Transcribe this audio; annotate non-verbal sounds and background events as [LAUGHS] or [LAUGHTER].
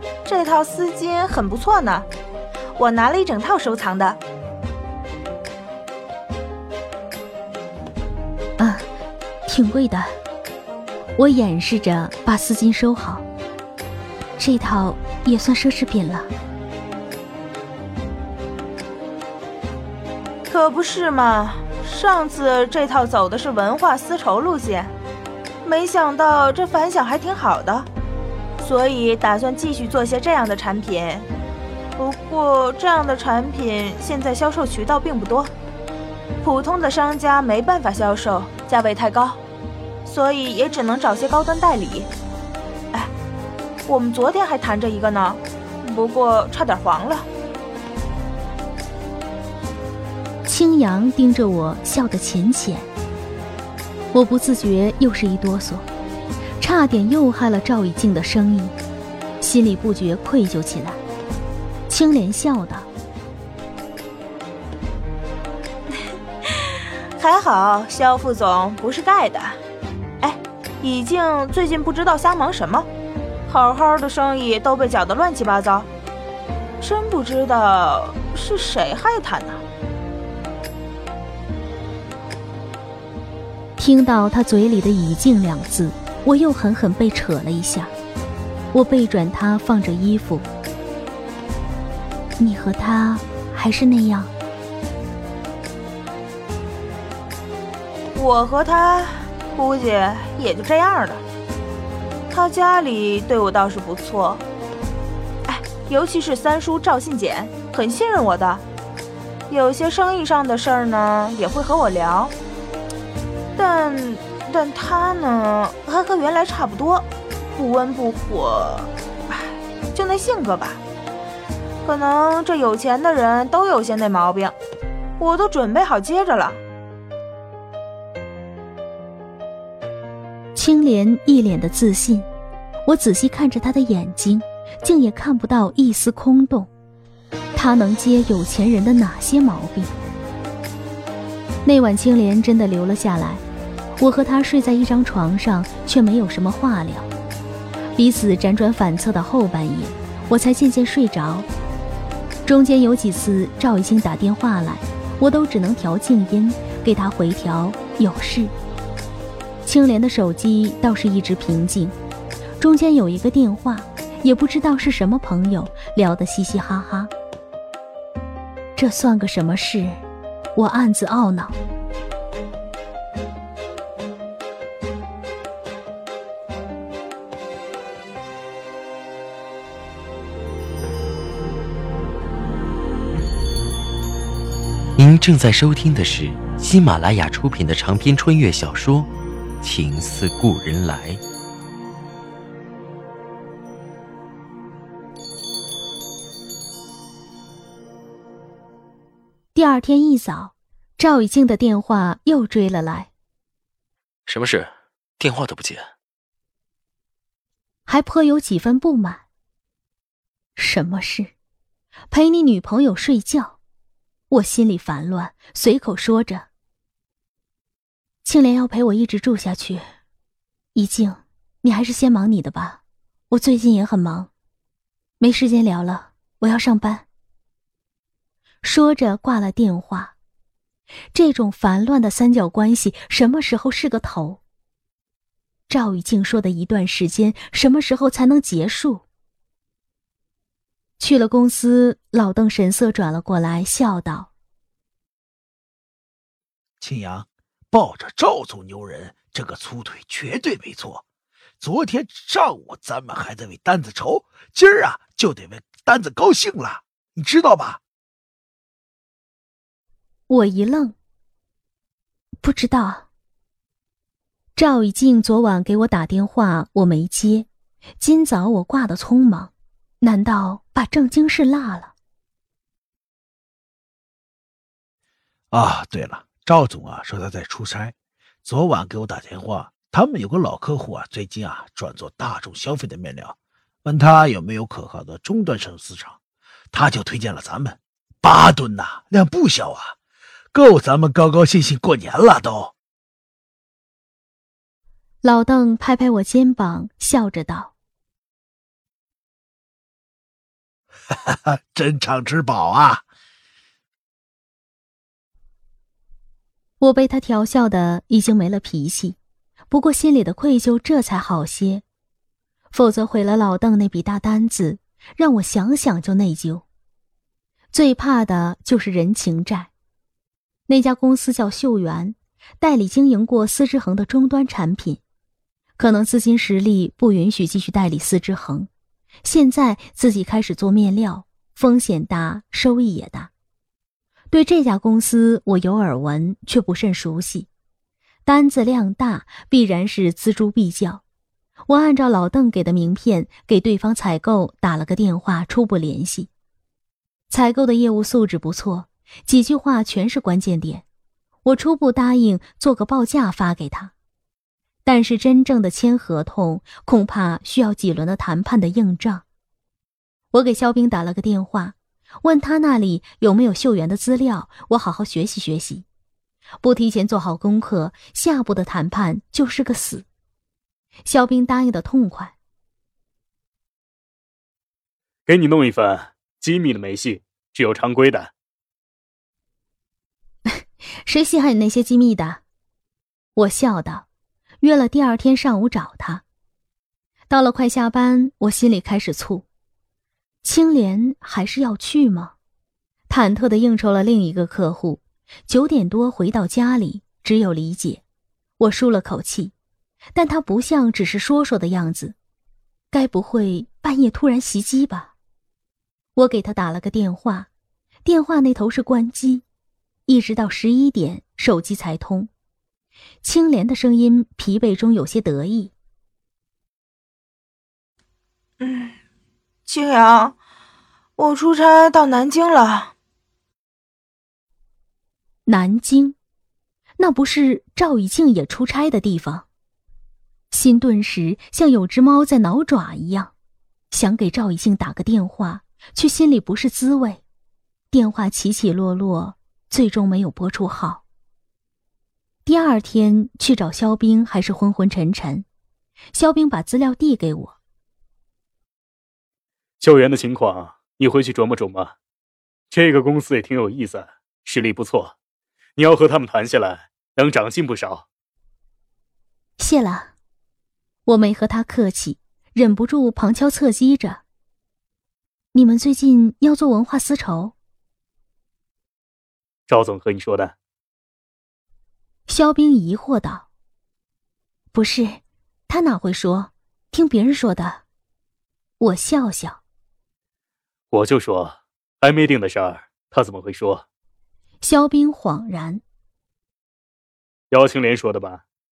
这套丝巾很不错呢，我拿了一整套收藏的。挺贵的。我掩饰着把丝巾收好，这套也算奢侈品了。可不是嘛，上次这套走的是文化丝绸路线，没想到这反响还挺好的。所以打算继续做些这样的产品，不过这样的产品现在销售渠道并不多，普通的商家没办法销售，价位太高，所以也只能找些高端代理。哎，我们昨天还谈着一个呢，不过差点黄了。青阳盯着我，笑得浅浅，我不自觉又是一哆嗦。差点又害了赵以静的生意，心里不觉愧疚起来。青莲笑道：“ [LAUGHS] 还好肖副总不是盖的。哎，以静最近不知道瞎忙什么，好好的生意都被搅得乱七八糟，真不知道是谁害他呢。”听到他嘴里的“已经”两字。我又狠狠被扯了一下，我背转他放着衣服。你和他还是那样？我和他估计也就这样了。他家里对我倒是不错，哎，尤其是三叔赵信简，很信任我的。有些生意上的事儿呢，也会和我聊。但，但他呢，还和原来差不多，不温不火，哎，就那性格吧。可能这有钱的人都有些那毛病，我都准备好接着了。青莲一脸的自信，我仔细看着他的眼睛，竟也看不到一丝空洞。他能接有钱人的哪些毛病？那晚青莲真的留了下来，我和他睡在一张床上，却没有什么话聊，彼此辗转反侧到后半夜，我才渐渐睡着。中间有几次赵一清打电话来，我都只能调静音，给他回调有事。青莲的手机倒是一直平静，中间有一个电话，也不知道是什么朋友，聊得嘻嘻哈哈。这算个什么事？我暗自懊恼。您正在收听的是喜马拉雅出品的长篇穿越小说。情似故人来。第二天一早，赵雨静的电话又追了来。什么事？电话都不接。还颇有几分不满。什么事？陪你女朋友睡觉？我心里烦乱，随口说着。青莲要陪我一直住下去，一静，你还是先忙你的吧，我最近也很忙，没时间聊了，我要上班。说着挂了电话，这种烦乱的三角关系什么时候是个头？赵雨静说的一段时间什么时候才能结束？去了公司，老邓神色转了过来，笑道：“青阳。”抱着赵总牛人这个粗腿绝对没错。昨天上午咱们还在为单子愁，今儿啊就得为单子高兴了，你知道吧？我一愣，不知道。赵以静昨晚给我打电话，我没接。今早我挂的匆忙，难道把正经事落了？啊，对了。赵总啊，说他在出差，昨晚给我打电话。他们有个老客户啊，最近啊转做大众消费的面料，问他有没有可靠的中端生市场，他就推荐了咱们。八吨呐，量不小啊，够咱们高高兴兴过年了都。老邓拍拍我肩膀，笑着道：“哈哈，珍藏之宝啊！”我被他调笑的已经没了脾气，不过心里的愧疚这才好些，否则毁了老邓那笔大单子，让我想想就内疚。最怕的就是人情债。那家公司叫秀园，代理经营过丝织恒的终端产品，可能资金实力不允许继续代理丝织恒，现在自己开始做面料，风险大，收益也大。对这家公司，我有耳闻，却不甚熟悉。单子量大，必然是锱铢必较。我按照老邓给的名片，给对方采购打了个电话，初步联系。采购的业务素质不错，几句话全是关键点。我初步答应做个报价发给他，但是真正的签合同，恐怕需要几轮的谈判的硬仗。我给肖兵打了个电话。问他那里有没有秀媛的资料，我好好学习学习。不提前做好功课，下步的谈判就是个死。肖兵答应的痛快，给你弄一份机密的没戏，只有常规的。[LAUGHS] 谁稀罕你那些机密的？我笑道，约了第二天上午找他。到了快下班，我心里开始醋。青莲还是要去吗？忐忑的应酬了另一个客户，九点多回到家里，只有理解。我舒了口气，但他不像只是说说的样子，该不会半夜突然袭击吧？我给他打了个电话，电话那头是关机，一直到十一点手机才通。青莲的声音疲惫中有些得意：“嗯，青阳，我出差到南京了。”南京，那不是赵以静也出差的地方。心顿时像有只猫在挠爪一样，想给赵以静打个电话，却心里不是滋味。电话起起落落，最终没有拨出号。第二天去找肖冰，还是昏昏沉沉。肖冰把资料递给我。救援的情况，你回去琢磨琢磨。这个公司也挺有意思，实力不错。你要和他们谈下来，能长进不少。谢了，我没和他客气，忍不住旁敲侧击着。你们最近要做文化丝绸？赵总和你说的？肖冰疑惑道：“不是，他哪会说？听别人说的。”我笑笑。我就说还没定的事儿，他怎么会说？肖冰恍然：“姚青莲说的吧？